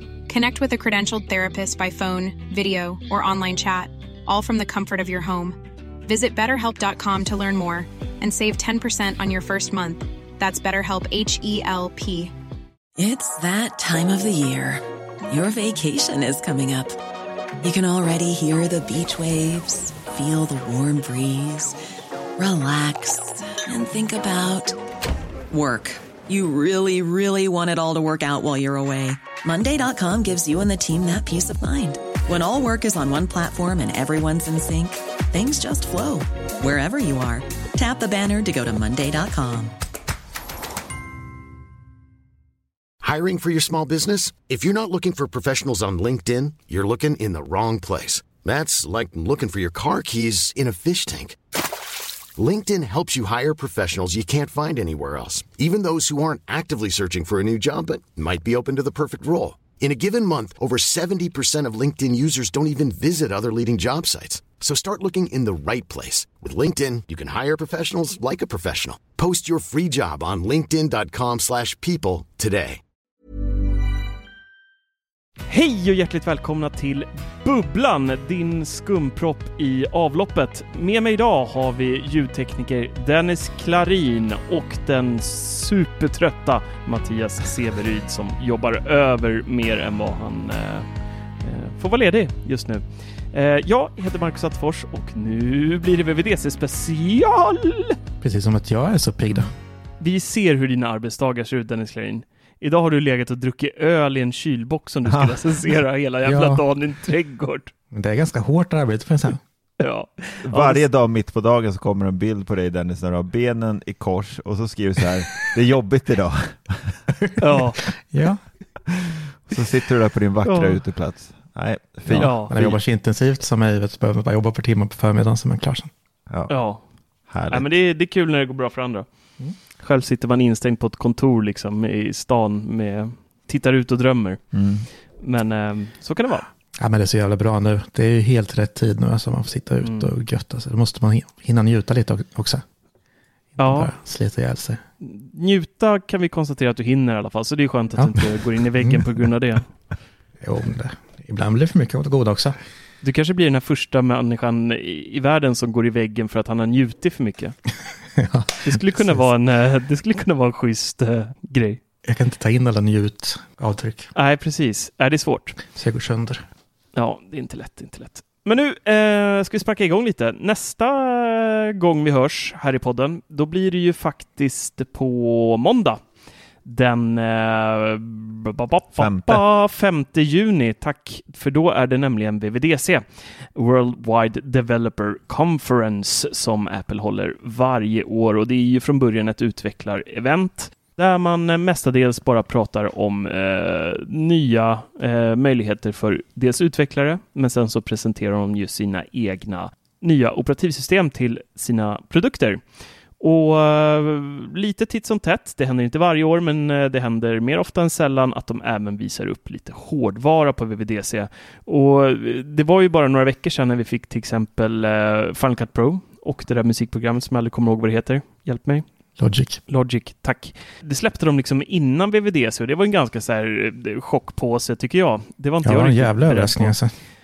Connect with a credentialed therapist by phone, video, or online chat, all from the comfort of your home. Visit betterhelp.com to learn more and save 10% on your first month. That's BetterHelp H E L P. It's that time of the year. Your vacation is coming up. You can already hear the beach waves, feel the warm breeze, relax, and think about work. You really, really want it all to work out while you're away. Monday.com gives you and the team that peace of mind. When all work is on one platform and everyone's in sync, things just flow wherever you are. Tap the banner to go to Monday.com. Hiring for your small business? If you're not looking for professionals on LinkedIn, you're looking in the wrong place. That's like looking for your car keys in a fish tank. LinkedIn helps you hire professionals you can't find anywhere else, even those who aren't actively searching for a new job but might be open to the perfect role. In a given month, over 70% of LinkedIn users don't even visit other leading job sites. So start looking in the right place. With LinkedIn, you can hire professionals like a professional. Post your free job on linkedin.com slash people today. Hej och hjärtligt välkomna till Bubblan, din skumpropp i avloppet. Med mig idag har vi ljudtekniker Dennis Klarin och den supertrötta Mattias Severyd som jobbar över mer än vad han eh, eh får vara ledig just nu. Eh, jag heter Marcus Attefors och nu blir det VVDC special! Precis som att jag är så pigg då. Vi ser hur dina arbetsdagar ser ut Dennis Klarin. Idag har du legat och druckit öl i en kylbox som du ska recensera hela jävla ja. dagen i en trädgård. Det är ganska hårt arbete får jag säga. Ja. Varje dag mitt på dagen så kommer en bild på dig Dennis när du har benen i kors och så skriver du så här, det är jobbigt idag. Ja. ja. Så sitter du där på din vackra ja. uteplats. Nej, fint. Ja, man jobbar så intensivt som mig, vet, behöver bara jobba på timmar på förmiddagen så är man klar sen. Ja, ja. Härligt. Nej, men det är, det är kul när det går bra för andra. Mm. Själv sitter man instängd på ett kontor liksom i stan med, tittar ut och drömmer. Mm. Men eh, så kan det vara. Ja men det är så jävla bra nu. Det är ju helt rätt tid nu alltså man får sitta ut mm. och götta sig. Då måste man hinna njuta lite också. Ja. slita ihjäl sig. Njuta kan vi konstatera att du hinner i alla fall, så det är skönt att ja. du inte går in i väggen på grund av det. Jo, men det, ibland blir det för mycket av det goda också. Du kanske blir den här första människan i, i världen som går i väggen för att han har njutit för mycket. ja, det, skulle kunna vara en, eh, det skulle kunna vara en schysst uh, grej. Jag kan inte ta in alla njutavtryck. Nej, precis. Är det är svårt. Så jag går sönder. Ja, det är inte lätt, inte lätt. Men nu eh, ska vi sparka igång lite. Nästa gång vi hörs här i podden, då blir det ju faktiskt på måndag den eh, 5 juni. Tack, för då är det nämligen WWDC, Worldwide Developer Conference, som Apple håller varje år och det är ju från början ett utvecklarevent där man mestadels bara pratar om eh, nya eh, möjligheter för dels utvecklare, men sen så presenterar de ju sina egna nya operativsystem till sina produkter. Och uh, lite titt som tätt, det händer inte varje år, men uh, det händer mer ofta än sällan att de även visar upp lite hårdvara på VVDC. Och uh, det var ju bara några veckor sedan när vi fick till exempel Final Cut Pro och det där musikprogrammet som jag aldrig kommer ihåg vad det heter. Hjälp mig. Logic. Logic, tack. Det släppte de liksom innan VVDC och det var en ganska så här chockpåse tycker jag. Det var inte ja, jag en jävla överraskning alltså.